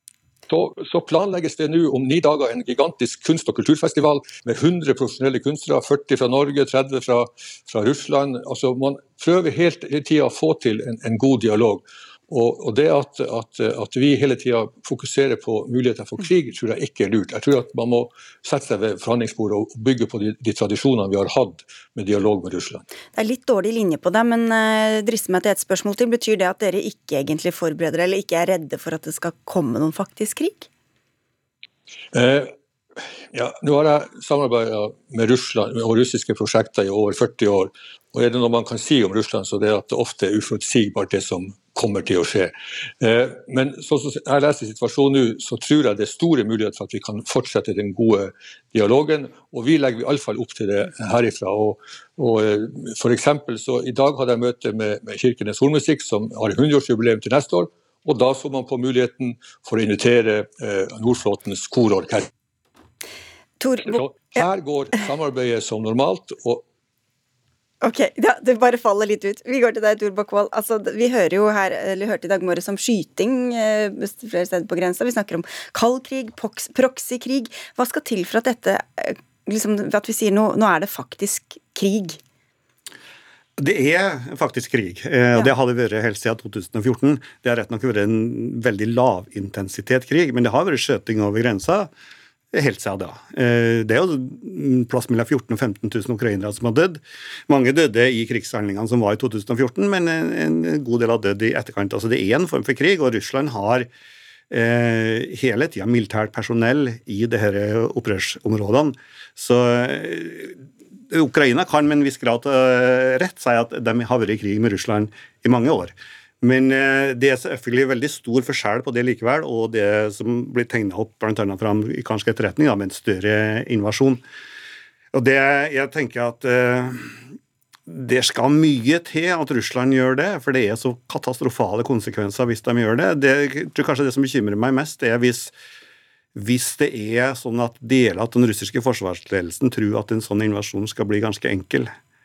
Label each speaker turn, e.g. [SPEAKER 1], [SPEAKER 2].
[SPEAKER 1] så, planlegges det nå om ni dager en gigantisk kunst- og kulturfestival med 100 profesjonelle kunstnere, 40 fra Norge, 30 fra, fra Russland. Altså Man prøver helt, hele tida å få til en, en god dialog. Og, og det at, at, at, vi hele tida fokuserer på muligheter for krig, tror jeg ikke er lurt. Jeg tror at man må sette seg ved forhandlingsbordet og bygge på de, de tradisjonene vi har hatt med dialog med Russland.
[SPEAKER 2] Det er litt dårlig linje på det, men uh, drister meg til et spørsmål til. Betyr det at dere ikke egentlig forbereder eller ikke er redde for at det skal komme noen faktisk krig?
[SPEAKER 1] Uh, ja, nå har jeg samarbeida med Russland og russiske prosjekter i over 40 år. Og er det noe man kan si om Russland, så det er at det ofte er uforutsigbart det som kommer til å skje. Eh, men sånn som jeg leser situasjonen nå, så tror jeg det er store muligheter for at vi kan fortsette den gode dialogen. Og vi legger iallfall opp til det herifra. Og, og eh, for eksempel, så I dag hadde jeg møte med, med Kirkenes Hornmusikk, som har 100-årsjubileum til neste år. Og da så man på muligheten for å invitere eh, Nordflåtens kororkester. Her går samarbeidet som normalt. og
[SPEAKER 2] Ok, ja, Det bare faller litt ut. Vi går til deg, Tor Bakvold. Altså, vi hører jo her, eller hørte i dag morges om skyting eh, flere steder på grensa. Vi snakker om kald krig, proxykrig. Hva skal til for at dette eh, liksom, At vi sier nå, nå er det faktisk krig?
[SPEAKER 3] Det er faktisk krig, eh, og det har det vært helt siden 2014. Det har rett nok vært en veldig lavintensitet krig, men det har vært skjøting over grensa helt siden da. Eh, det er jo plass mellom 14 000 og 15 000 ukrainere som har dødd. Mange døde i krigshandlingene som var i 2014, men en god del har dødd i etterkant. Altså Det er en form for krig, og Russland har eh, hele tida militært personell i disse opprørsområdene. Så eh, Ukraina kan med en viss grad rett si at de har vært i krig med Russland i mange år. Men uh, det er selvfølgelig veldig stor forskjell på det likevel, og det som blir tegna opp bl.a. fra amerikansk etterretning, med en større invasjon. Og det, jeg tenker at uh, det skal mye til at Russland gjør det, for det er så katastrofale konsekvenser hvis de gjør det. det jeg tror kanskje det som bekymrer meg mest, er hvis hvis det er sånn at deler av den russiske forsvarsledelsen tror at en sånn invasjon skal bli ganske enkel.